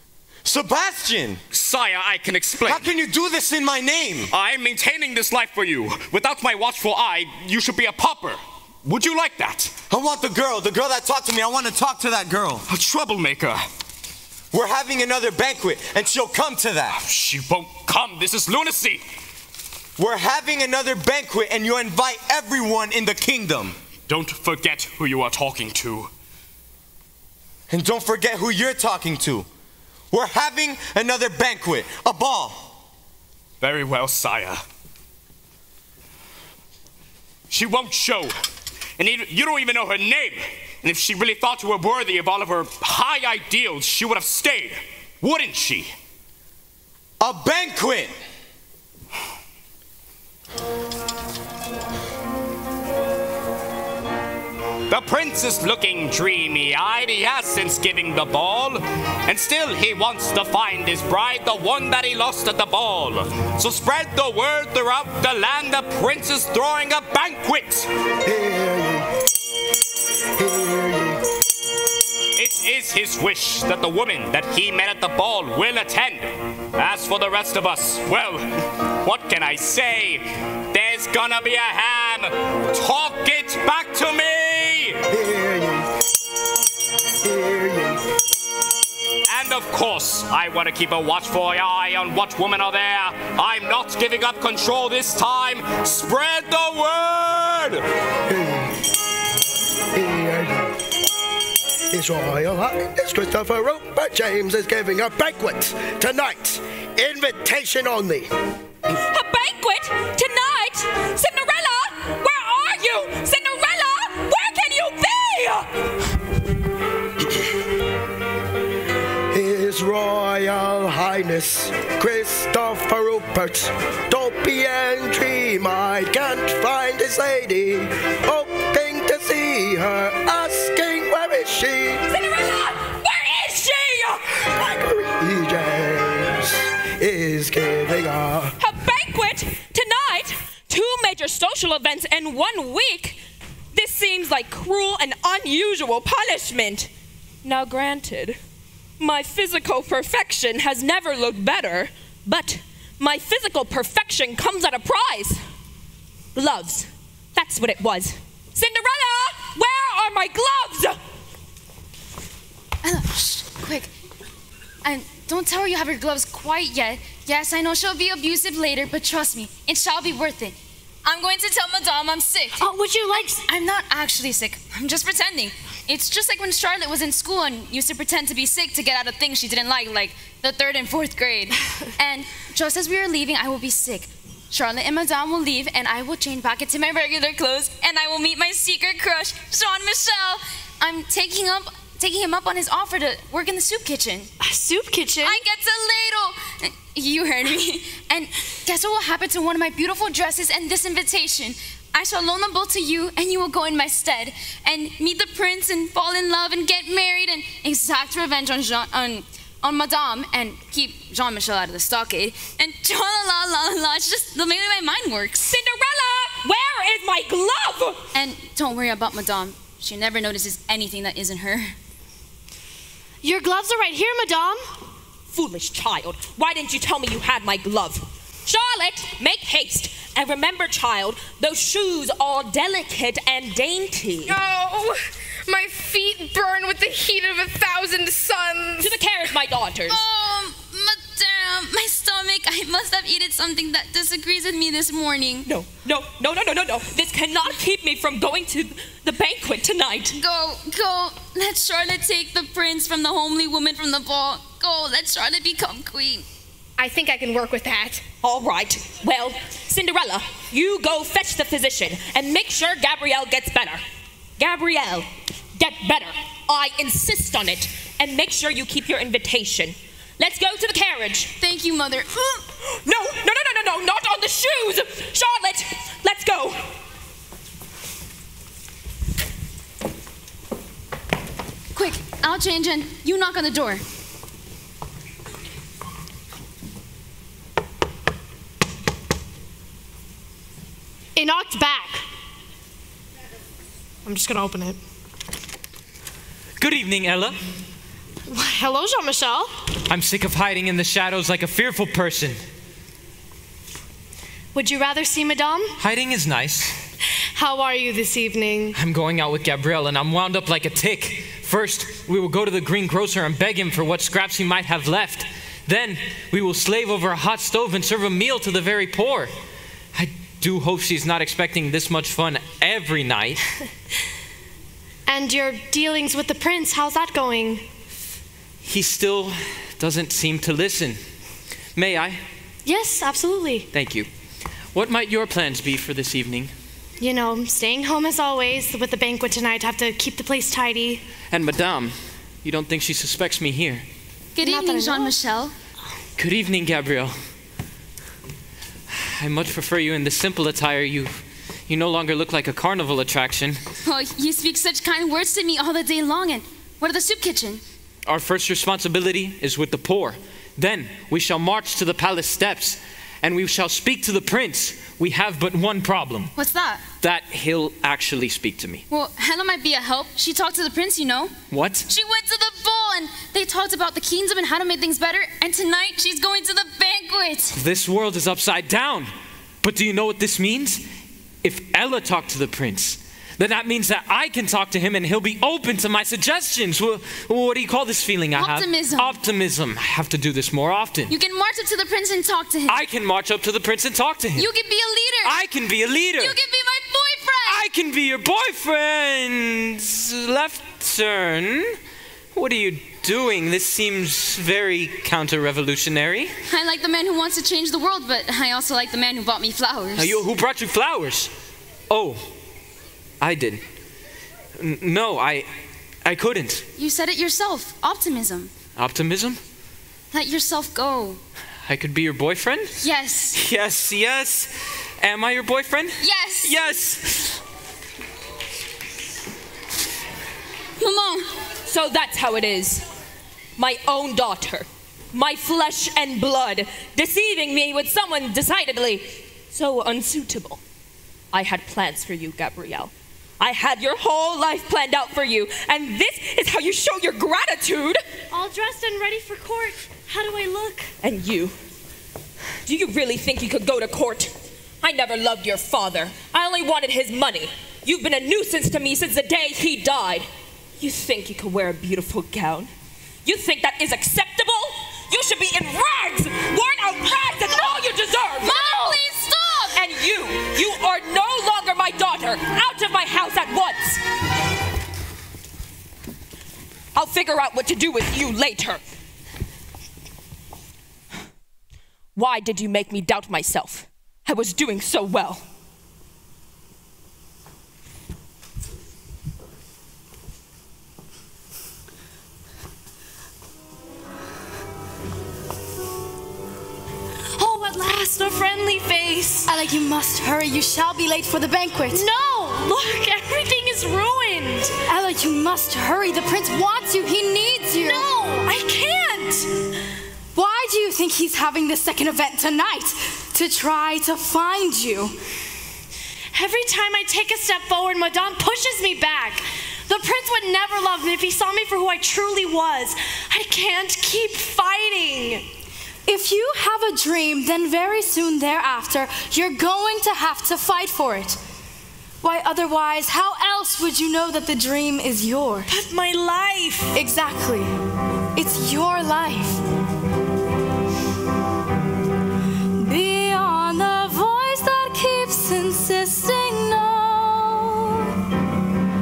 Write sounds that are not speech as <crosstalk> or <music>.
Sebastian! Sire, I can explain. How can you do this in my name? I'm maintaining this life for you. Without my watchful eye, you should be a pauper. Would you like that? I want the girl, the girl that talked to me. I want to talk to that girl. A troublemaker. We're having another banquet, and she'll come to that. Ah, she won't come. This is lunacy. We're having another banquet, and you invite everyone in the kingdom. Don't forget who you are talking to. And don't forget who you're talking to. We're having another banquet, a ball. Very well, sire. She won't show. And you don't even know her name. And if she really thought you were worthy of all of her high ideals, she would have stayed. Wouldn't she? A banquet! The prince is looking dreamy eyed. He has since giving the ball. And still he wants to find his bride, the one that he lost at the ball. So spread the word throughout the land. The prince is throwing a banquet. It is his wish that the woman that he met at the ball will attend. As for the rest of us, well, what can I say? There's gonna be a ham. Talk it back to me! And of course, I want to keep a watchful eye on what women are there. I'm not giving up control this time. Spread the word! His Royal Highness Christopher Rupert James is giving a banquet tonight. Invitation only. A banquet tonight? Cinderella, where are you? Cinderella, where can you His Royal Highness Christopher Rupert. Don't be angry, I can't find his lady. Hoping to see her, asking where is she? Cinderella, where is she? Gregory James is giving a A banquet tonight? Two major social events in one week? This seems like cruel and unusual punishment. Now, granted, my physical perfection has never looked better, but my physical perfection comes at a price. Gloves. That's what it was. Cinderella, where are my gloves? Ella, shh, quick. And don't tell her you have your gloves quite yet. Yes, I know she'll be abusive later, but trust me, it shall be worth it. I'm going to tell Madame I'm sick. Oh, would you like? I'm not actually sick. I'm just pretending. It's just like when Charlotte was in school and used to pretend to be sick to get out of things she didn't like, like the third and fourth grade. <laughs> and just as we are leaving, I will be sick. Charlotte and Madame will leave, and I will change back into my regular clothes, and I will meet my secret crush, Jean Michel. I'm taking up taking him up on his offer to work in the soup kitchen. A soup kitchen? I get a ladle. You heard me. And guess what will happen to one of my beautiful dresses and this invitation? I shall loan them both to you, and you will go in my stead and meet the prince and fall in love and get married and exact revenge on Jean on on Madame and keep Jean Michel out of the stockade. And <laughs> la la la la la. It's just the way my mind works. Cinderella, where is my glove? And don't worry about Madame. She never notices anything that isn't her. Your gloves are right here, Madame. Foolish child, why didn't you tell me you had my glove? Charlotte, make haste. And remember, child, those shoes are delicate and dainty. Oh, my feet burn with the heat of a thousand suns. To the carriage, my daughters. Oh, Madame, my stomach. I must have eaten something that disagrees with me this morning. No, no, no, no, no, no, no. This cannot keep me from going to the banquet tonight. Go, go. Let Charlotte take the prince from the homely woman from the ball. Go, let Charlotte become queen. I think I can work with that. All right. Well, Cinderella, you go fetch the physician and make sure Gabrielle gets better. Gabrielle, get better. I insist on it. And make sure you keep your invitation. Let's go to the carriage. Thank you, Mother. <gasps> No, no, no, no, no, no, not on the shoes. Charlotte, let's go. Quick, I'll change and you knock on the door. It knocked back. I'm just gonna open it. Good evening, Ella. <laughs> Hello, Jean Michel. I'm sick of hiding in the shadows like a fearful person. Would you rather see Madame? Hiding is nice. How are you this evening? I'm going out with Gabrielle and I'm wound up like a tick. First, we will go to the green grocer and beg him for what scraps he might have left. Then, we will slave over a hot stove and serve a meal to the very poor. I do hope she's not expecting this much fun every night. <laughs> And your dealings with the prince, how's that going? He still doesn't seem to listen. May I? Yes, absolutely. Thank you. What might your plans be for this evening? You know, staying home as always with the banquet tonight, have to keep the place tidy. And Madame, you don't think she suspects me here? Good Not evening, Jean Michel. Good evening, Gabrielle. I much prefer you in the simple attire. You, you no longer look like a carnival attraction. Oh, you speak such kind words to me all the day long. And what of the soup kitchen? Our first responsibility is with the poor. Then we shall march to the palace steps, and we shall speak to the prince. We have but one problem What's that? that he'll actually speak to me. Well, Helen might be a help. She talked to the prince, you know. What? She went to the ball and they talked about the kingdom and how to make things better. And tonight she's going to the banquet. This world is upside down. But do you know what this means? If Ella talked to the prince, then that means that I can talk to him and he'll be open to my suggestions. Wha- What, do you call this feeling I have? Optimism. Optimism. I have to do this more often. You can march up to the prince and talk to him. I can march up to the prince and talk to him. You can be a leader. I can be a leader. You can be my boyfriend. I can be your boyfriend. left turn. What are you doing? This seems very counter revolutionary. I like the man who wants to change the world, but I also like the man who bought me flowers. you, who brought you flowers? Oh, I did. N- no, I, I couldn't. You said it yourself. Optimism. Optimism? Let yourself go. I could be your boyfriend? Yes. <laughs> Yes, yes. Am I your boyfriend? Yes. Yes. Maman. So that's how it is. My own daughter, my flesh and blood, deceiving me with someone decidedly so unsuitable. I had plans for you, Gabrielle. I had your whole life planned out for you, and this is how you show your gratitude. All dressed and ready for court. How do I look? And you? Do you really think you could go to court? I never loved your father. I only wanted his money. You've been a nuisance to me since the day he died. You think you could wear a beautiful gown? You think that is acceptable? You should be in rags! Worn out rags, that's all you deserve! Mom, please stop! And you, you are no longer my daughter! Out of my house at once! I'll figure out what to do with you later. Why did you make me doubt myself? I was doing so well. Last, a friendly face. Ella, you must hurry. You shall be late for the banquet. No! Look, everything is ruined. Ella, you must hurry. The prince wants you. He needs you. No, I can't. Why do you think he's having the second event tonight? To try to find you. Every time I take a step forward, Madame pushes me back. The prince would never love me if he saw me for who I truly was. I can't keep fighting. If you have a dream, then very soon thereafter, you're going to have to fight for it. Why, otherwise, how else would you know that the dream is yours? But my life. Exactly. It's your life.